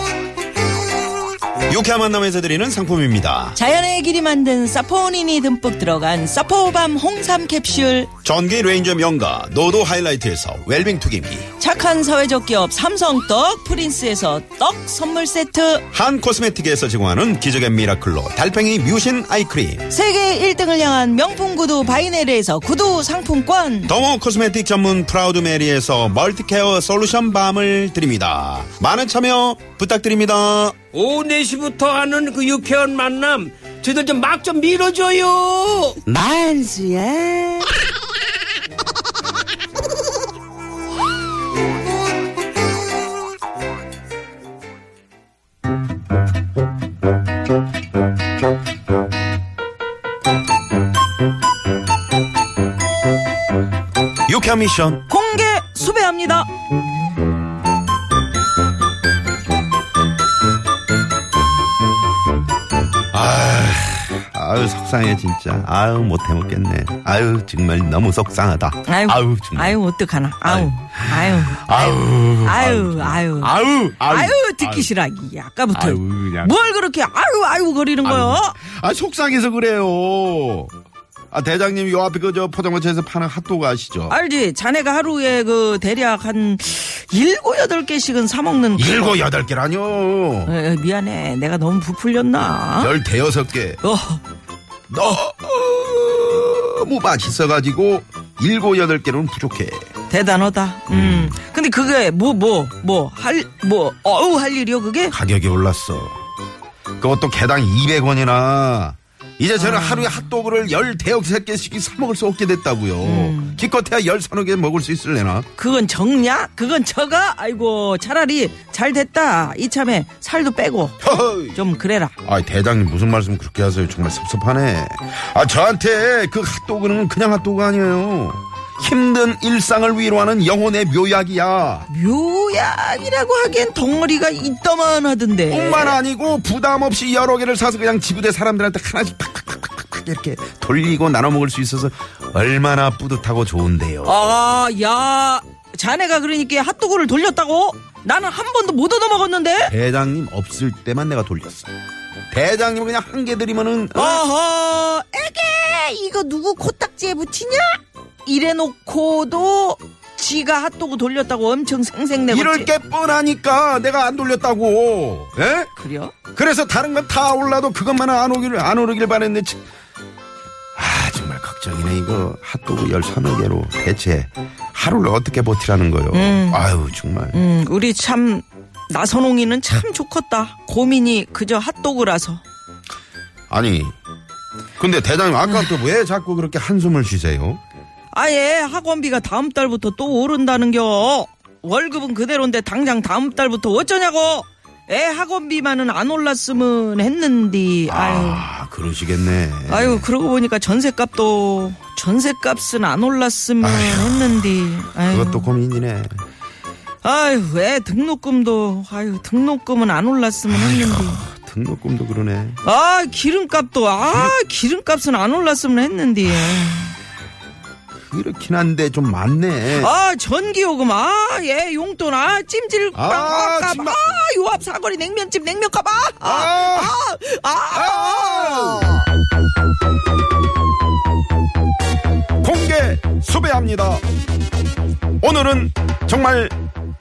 유쾌한 만남에서 드리는 상품입니다. 자연의 길이 만든 사포닌이 듬뿍 들어간 사포밤 홍삼 캡슐. 전기 레인저 명가 노도 하이라이트에서 웰빙 투기미. 착한 사회적 기업 삼성떡 프린스에서 떡 선물 세트. 한 코스메틱에서 제공하는 기적의 미라클로 달팽이 뮤신 아이크림. 세계 1등을 향한 명품 구두 바이네르에서 구두 상품권. 더모 코스메틱 전문 프라우드 메리에서 멀티케어 솔루션 밤을 드립니다. 많은 참여 부탁드립니다. 오후 4시부터 하는 그 유쾌한 만남 저희들 좀 막 좀 밀어줘요 유쾌한 미션. 공개 수배합니다. 아유 속상해 진짜. 아유 못해 먹겠네. 아유 정말 너무 속상하다. 아유, 아유 아유, 정말. 어떡하나. 아유, 아유, 아유. 아유, 아유. 아유, 아유. 듣기 싫어. 뭐, 이 아까부터. 아유, 그냥. 뭘 그렇게 아유, 아유 거리는 거요? 아 속상해서 그래요. 아 대장님 요 앞에 그 저 포장마차에서 파는 핫도그 아시죠? 알지? 자네가 하루에 그 대략 한 일곱, 여덟 개씩은 사먹는. 그- 일곱 여덟 개라뇨. 에, 미안해. 내가 너무 부풀렸나? 열 대여섯 개. 어, 너무 맛있어가지고 일곱 여덟 개로는 부족해. 대단하다. 음. 근데 그게 뭐, 뭐, 뭐, 할, 뭐, 어우, 할 일이요, 그게? 가격이 올랐어. 그것도 개당 200원이나. 이제 저는 아. 하루에 핫도그를 열 대여섯 개씩 사 먹을 수 없게 됐다고요. 음. 기껏해야 열 서너 개 먹을 수 있을래나? 그건 적냐? 그건 저가? 아이고, 차라리 잘 됐다. 이참에 살도 빼고. 허허이. 좀 그래라. 아 대장님 무슨 말씀 그렇게 하세요? 정말 섭섭하네. 아 저한테 그 핫도그는 그냥 핫도그 아니에요. 힘든 일상을 위로하는 영혼의 묘약이야. 묘약이라고 하기엔 덩어리가 있다만 하던데. 뿐만 아니고 부담 없이 여러 개를 사서 그냥 지구대 사람들한테 하나씩 팍팍팍팍팍 이렇게 돌리고 나눠 먹을 수 있어서 얼마나 뿌듯하고 좋은데요. 아, 야, 자네가 그러니까 핫도그를 돌렸다고? 나는 한 번도 못 얻어 먹었는데. 대장님 없을 때만 내가 돌렸어. 대장님 그냥 한 개 드리면은 어? 어허, 에게 이거 누구 코딱지에 붙이냐? 이래놓고도 지가 핫도그 돌렸다고 엄청 생색내고. 이럴 게 뻔하니까 내가 안 돌렸다고. 예? 그래요? 그래서 다른 건 다 올라도 그것만은 안 오기를 안 오르길 바랬는데. 참. 아 정말 걱정이네 이거 핫도그 열 서너 개로 대체 하루를 어떻게 버티라는 거요. 아유 정말. 음, 우리 참 나선홍이는 참 좋겠다. 고민이 그저 핫도그라서. 아니. 근데 대장님 아까부터 왜 자꾸 그렇게 한숨을 쉬세요? 아예 학원비가 다음 달부터 또 오른다는겨. 월급은 그대로인데 당장 다음 달부터 어쩌냐고. 애 학원비만은 안 올랐으면 했는디. 아유. 아, 그러시겠네. 아유 그러고 보니까 전세값도 전세값은 안 올랐으면 했는데 아유. 그것도 고민이네. 아유 왜 등록금도 아유 등록금은 안 올랐으면 했는데 등록금도 그러네. 아 기름값도 아 기름값은 안 올랐으면 했는데 아, 이렇긴 한데 좀 많네. 아 전기요금 아 예 용돈 아 찜질값 아, 아, 정말. 요앞 사거리 냉면집 냉면값 아. 아, 아, 아. 공개 수배합니다. 오늘은 정말